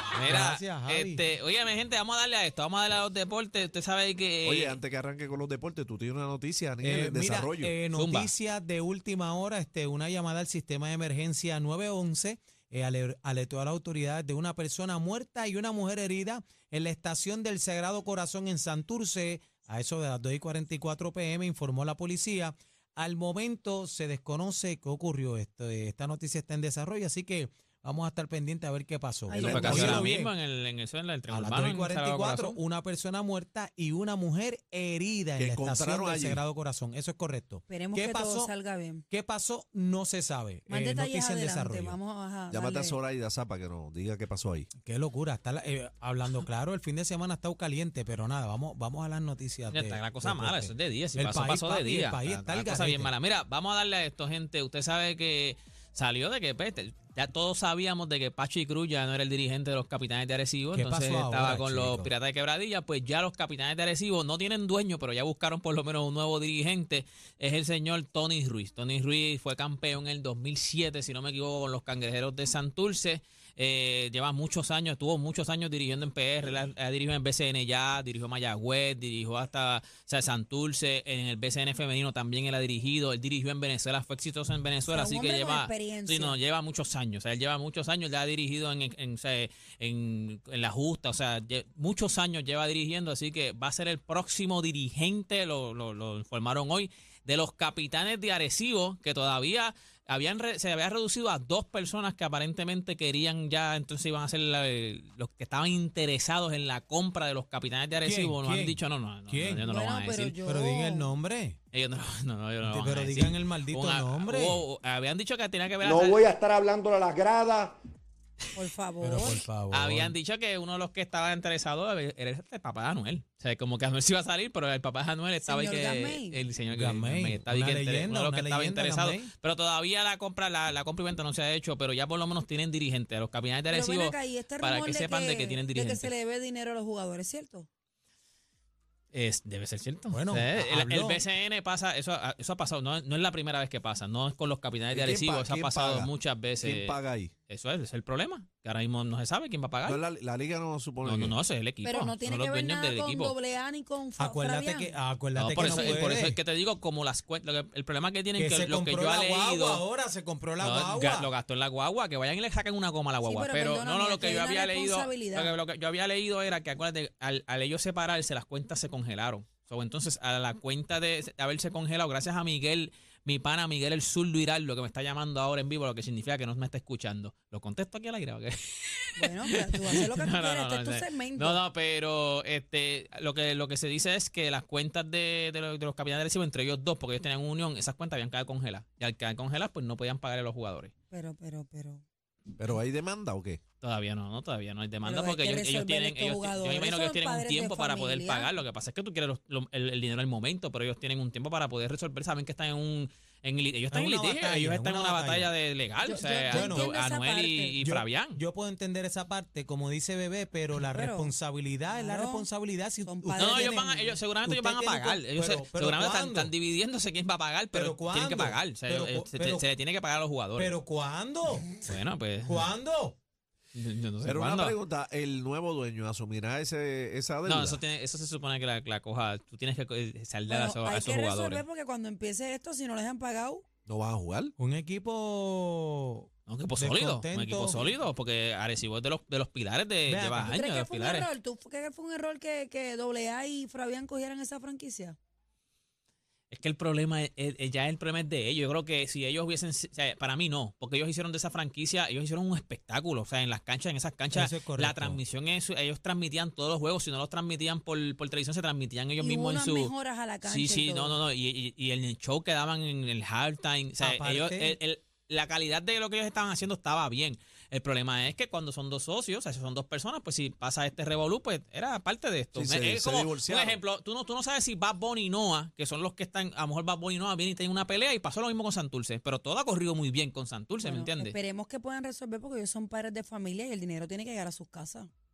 Mira, Gracias, Javi. este, óyeme, gente, vamos a darle a esto, vamos a darle a los deportes. Usted sabe que. eh, Oye, antes que arranque con los deportes, tú tienes una noticia, Aniel, Eh, en mira, desarrollo. eh, Zumba. noticias de última hora, este, una llamada al sistema de emergencia 911 eh, ale- alertó a las autoridades de una persona muerta y una mujer herida en la estación del Sagrado Corazón en Santurce. A eso de las 2 y 44 pm informó la policía. Al momento se desconoce qué ocurrió. Esto, eh, esta noticia está en desarrollo, así que vamos a estar pendientes a ver qué pasó. Ay, Eso la- fue casi Oye, ahora lo Oye, mismo en el, en el, en el tren a las urbano, 2 y en Sagrado 44, Corazón. una persona muerta y una mujer herida Que en la estación encontraron del allí. Sagrado Corazón. Eso es correcto. Esperemos ¿Qué que todo pasó? salga bien. ¿Qué pasó? No se sabe. Más Eh, detalles noticia en adelante. desarrollo. Vamos a a Llámate a darle- Zoraida Zapa que nos diga qué pasó ahí. Qué locura. Está la- eh, hablando claro, el fin de semana ha estado caliente, pero nada, vamos, vamos a las noticias. Ya de- está la cosa de- mala, eso es de día. Si El pasó, país, pasó de papi, el día. país La- está la al cosa bien garete. mala. Mira, vamos a darle a esto, gente. Usted sabe que salió de que pues, te- ya todos sabíamos de que Pachi Cruz ya no era el dirigente de los capitanes de Arecibo. ¿Qué Entonces pasó ahora, estaba con los chico? piratas de quebradilla. Pues ya los capitanes de Arecibo no tienen dueño, pero ya buscaron por lo menos un nuevo dirigente. Es el señor Tony Ruiz. Tony Ruiz fue campeón en el 2007, si no me equivoco, con los cangrejeros de Santurce. Eh, lleva muchos años, estuvo muchos años dirigiendo en PR, la- ha dirigido en BCN ya, dirigió Mayagüez, dirigió hasta o sea, Santurce, en el BCN femenino también él ha dirigido, él dirigió en Venezuela, fue exitoso en Venezuela, O sea, un así que hombre con lleva... experiencia. Sí, no, lleva muchos años, o sea, él lleva muchos años, ya ha dirigido en, en, en- o sea, en- en la justa, o sea, lle- muchos años lleva dirigiendo, así que va a ser el próximo dirigente, lo, lo, lo informaron hoy, de los capitanes de Arecibo, que todavía habían re- se había reducido a dos personas que aparentemente querían ya, entonces iban a ser la- eh, los que estaban interesados en la compra de los capitanes de Arecibo, nos han ¿Quién? dicho, no, no, no, ¿Quién? ellos no lo Bueno, van a pero decir. yo- Pero digan el nombre. Ellos no, no, no, ellos no lo van a pero decir. oh, digan el maldito Un- nombre. hubo- habían dicho que tenía que ver No hasta- voy a estar hablando a las gradas. Por favor. Pero por favor. oh, Habían dicho que uno de los que estaba interesado era este, el papá de Anuel. O sea, como que Anuel se iba a salir, pero el papá de Anuel estaba ahí Señor Gamay. que. El señor Gamay, Gamay estaba ahí una que entre- leyenda, uno de los una que estaba leyenda, interesado. Gamay. Pero todavía la compra, la, la compra y venta no se ha hecho, pero ya por lo menos tienen dirigentes. Los capitanes de Pero ven Arecibo, acá, y este para rumor que sepan de que tienen de dirigentes. se le debe dinero a los jugadores, ¿cierto? Es- debe ser cierto. Bueno, O sea, el, el habló. BCN pasa, eso, ha- eso ha pasado, no, no es la primera vez que pasa, no es con los capitanes ¿Y de quién Arecibo, pa- eso ha quién pasado paga? muchas veces. ¿Quién paga ahí? Eso es, ese es el problema, que ahora mismo no se sabe quién va a No, pagar. la, la liga no supone No, no, que- no, ese es el equipo. Pero no son tiene los que ver dueños nada del con equipo. ah, doble A ni con Fa- Acuérdate Fabián. que, No, acuérdate por, que eso, no puede. por eso es que te digo, como las cuentas. lo que- El problema que tienen Que que, se lo que yo compró he la leído. guagua ahora, se compró la no, guagua. ga- lo gastó en la guagua, que vayan y le saquen una goma a la guagua. pero pero no, perdóname, no, lo aquí hay que yo una había leído. Lo responsabilidad. que, lo que yo había leído era que, acuérdate, al, al ellos separarse, las cuentas se congelaron. So, entonces, a la cuenta de de haberse congelado, gracias a Miguel, mi pana Miguel el Zurdo Hiraldo, que me está llamando ahora en vivo, lo que significa que no me está escuchando. Lo contesto aquí al aire. ¿o qué? Bueno, pero tú haces lo que tú No, no, quieras, no, este no, es tu no. segmento. No, no, pero este, lo que lo que se dice es que las cuentas de, de los, de los capitanes de Arecibo, entre ellos dos, porque ellos tenían unión, esas cuentas habían quedado congeladas. Y al quedar congeladas, pues no podían pagarle a los jugadores. Pero, pero, pero. Pero hay demanda o qué? Todavía no, no, todavía no hay demanda Pero hay porque que ellos, ellos resolver tienen, estos ellos, yo jugadores, me imagino que ellos son tienen un padres de tiempo para poder familia. pagar. Lo que pasa es que tú quieres los- lo- el, el dinero al momento, pero ellos tienen un tiempo para poder resolver. Saben que están en un en li- ellos están en En una litigio, ellos batalla, están en una batalla, de legal, Yo- o sea, yo- yo Anu- entiendo esa Anuel parte. y, y Fabián. yo puedo entender esa parte, como dice Bebé, pero la Pero, responsabilidad es la claro, responsabilidad. Si son ustedes padres. No, no, ellos tienen- van a- ellos- seguramente ellos van a ustedes tienen pagar. con- Ellos se- pero- pero seguramente están, ¿cuándo? están dividiéndose quién va a pagar, pero, ¿Pero tienen que cuándo? pagar. O sea, Pero eh, cu- se, pero- se le tiene que pagar a los jugadores. ¿Pero cuándo? bueno, pues. ¿Cuándo? Yo no sé Pero una cuándo. pregunta, ¿el nuevo dueño asumirá ese, esa deuda? No, eso, tiene- eso se supone que la, la coja. Tú tienes que eh, saldar a Bueno, esos, a hay esos que jugadores. resolver porque cuando empiece esto, si no les han pagado, ¿No van a jugar? Un equipo. Un equipo sólido. Un descontento. equipo sólido. Porque Arecibo es de los, de los pilares de. Ve Lleva acá. ¿tú años de crees que los fue un pilares. error? ¿Tú crees que fue un error que, que doble A y Fabián cogieran esa franquicia? Es que el problema es- es- ya el problema es de ellos. Yo creo que si ellos hubiesen, o sea, para mí no, porque ellos hicieron de esa franquicia, ellos hicieron un espectáculo, o sea, en las canchas, en esas canchas, Eso es correcto. la transmisión es, ellos transmitían todos los juegos, si no los transmitían por, por televisión, se transmitían ellos Y hubo mismos en unas su mejoras a la cancha. Sí, y sí, no, todo. no, no. Y, y- y el show que daban en el halftime. O sea, Aparte- ellos- el- el- la calidad de lo que ellos estaban haciendo estaba bien. El problema es que cuando son dos socios, o sea, si son dos personas, pues si pasa este revolú, pues era parte de esto. Sí, se- es se como, un divorciaron. ejemplo, tú no, tú no sabes si Bad Bunny y Noah, que son los que están, a lo mejor Bad Bunny y Noah vienen y tienen una pelea y pasó lo mismo con Santurce, pero todo ha corrido muy bien con Santurce, ¿me Bueno, pues, entiendes? Esperemos que puedan resolver porque ellos son padres de familia y el dinero tiene que llegar a sus casas.